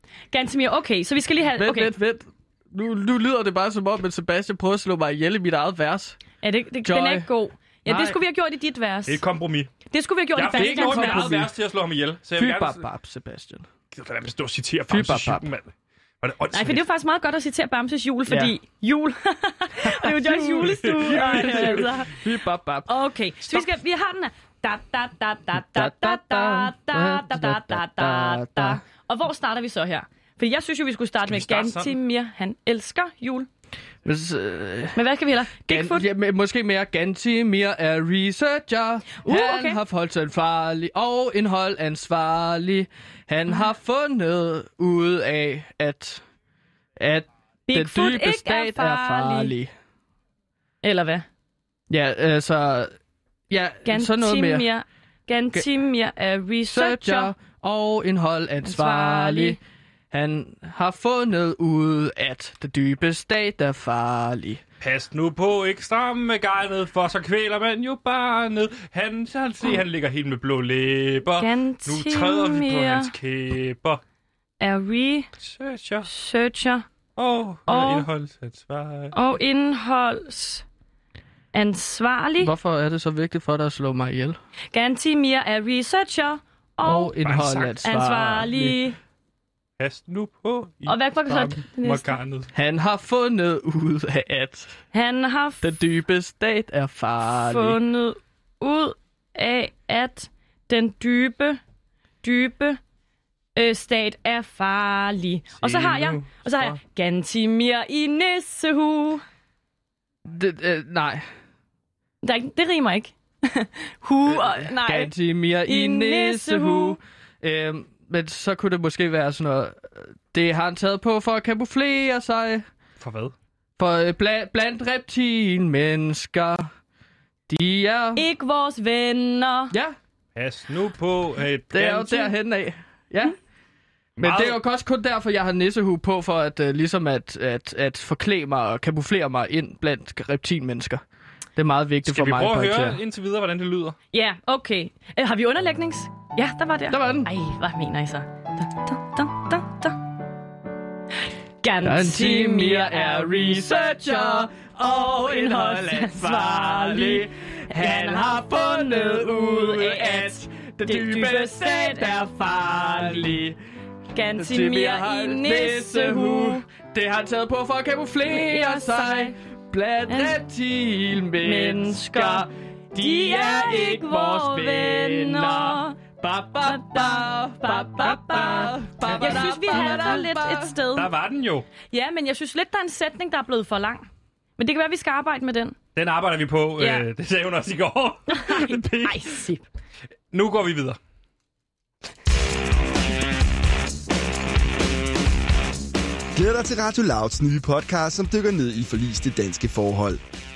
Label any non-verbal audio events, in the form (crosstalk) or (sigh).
Gantemir, okay, så vi skal lige have... Vent, Okay. vent, vent. Nu, nu lyder det bare som om, at Sebastian prøver at slå mig ihjel i mit eget vers. Ja, det, det, den er Joy. ikke god. Ja, Nej. det skulle vi have gjort i dit vers. Det er et kompromis. Det skulle vi have gjort Jeg i fik første ikke noget med vers. eget værst til at slå ham ihjel, så jeg Fy vil gerne... bab, Sebastian. Gider lad mig stå og citere Fy Bamse bap, bap. Syken, mand. Var det Nej, for det er jo faktisk meget godt at citere Bamses jul, fordi jul... (laughs) og det er jo Joyce julestue. og, altså. Fy bab, bab. Okay, så vi, skal, vi har den her. Da, da, da, da, da, da, da, da, da, da, da, da, da. Og hvor starter vi så her? For jeg synes jo, vi skulle starte vi med starte sådan? Gantimir. Han elsker jul. Hvis, øh, Men hvad skal vi hellere? Gan, Bigfoot? ja, men måske mere Gantimir er researcher. Uh, han okay. har holdt sig farlig og en hold ansvarlig. Ah. Han har fundet ud af, at, at Bigfoot den dybe ikke stat er farlig. Eller hvad? Ja, altså... Ja, sådan noget mere. Gantimir. Gantimir er researcher. Searcher og en holdansvarlig. Han har fundet ud, at det dybe stat er farlig. Pas nu på, ikke stramme garnet, for så kvæler man jo barnet. Han, så han, se, han ligger helt med blå læber. Nu træder vi på Gantimir. hans kæber. Er researcher Searcher. Åh, oh, Og- og... indholdsansvar. og indholdsansvarlig. Hvorfor er det så vigtigt for dig at slå mig ihjel? Gantimir er researcher og Og en Bare sagt. holdansvarlig. ansvarlig. Pas nu på, I Og hvad var det så? Det rammer næste. garnet. Han har fundet ud af, at Han har den dybe stat er farlig. fundet ud af, at den dybe, dybe øh, stat er farlig. Og så har jeg, og så har jeg Gantimir i nissehue. Det, øh, nej. Der er ikke, det rimer ikke. (laughs) Hu og, Øh, nej. Gantimir I i nissehue. nissehue. Øhm, men så kunne det måske være sådan noget... øh, Det har han taget på for at kamuflere sig. For hvad? For øh, blandt, blandt reptilmennesker, de er... Ikke vores venner. Ja, Pas nu på et det er jo ganske- derhen af. Ja. Men Meget- det er jo også kun derfor, jeg har nissehue på, for at, uh, ligesom at, at, at forklæde mig og kamuflere mig ind blandt reptilmennesker. Det er meget vigtigt Skal for vi mig. prøve at pointere. høre indtil videre, hvordan det lyder? Ja, okay. Øh, har vi underlægnings? Ja, der var der. Der var den. Ej, hvad mener I så? Da, da, da, da, da. Gantimir er researcher og en holdansvarlig. Han har fundet ud af, at den dybe stat er farlig. Gantimir i nissehue. Det har han taget på for at kamuflere sig. blandt Altså, reptil mennesker, mennesker. De er ikke vores venner. Ba, ba, ba, ba, ba, ba, ba, Jeg synes, vi halter lidt et sted. Der var den jo. Ja, men jeg synes lidt, der er en sætning, der er blevet for lang. Men det kan være, vi skal arbejde med den. Den arbejder vi på. Ja. Øh, det sagde hun også i (laughs) går. (laughs) Pik. Ej, sip. nu går vi videre. Glæd dig til Radio Louds nye podcast, som dykker ned i forliste danske forhold.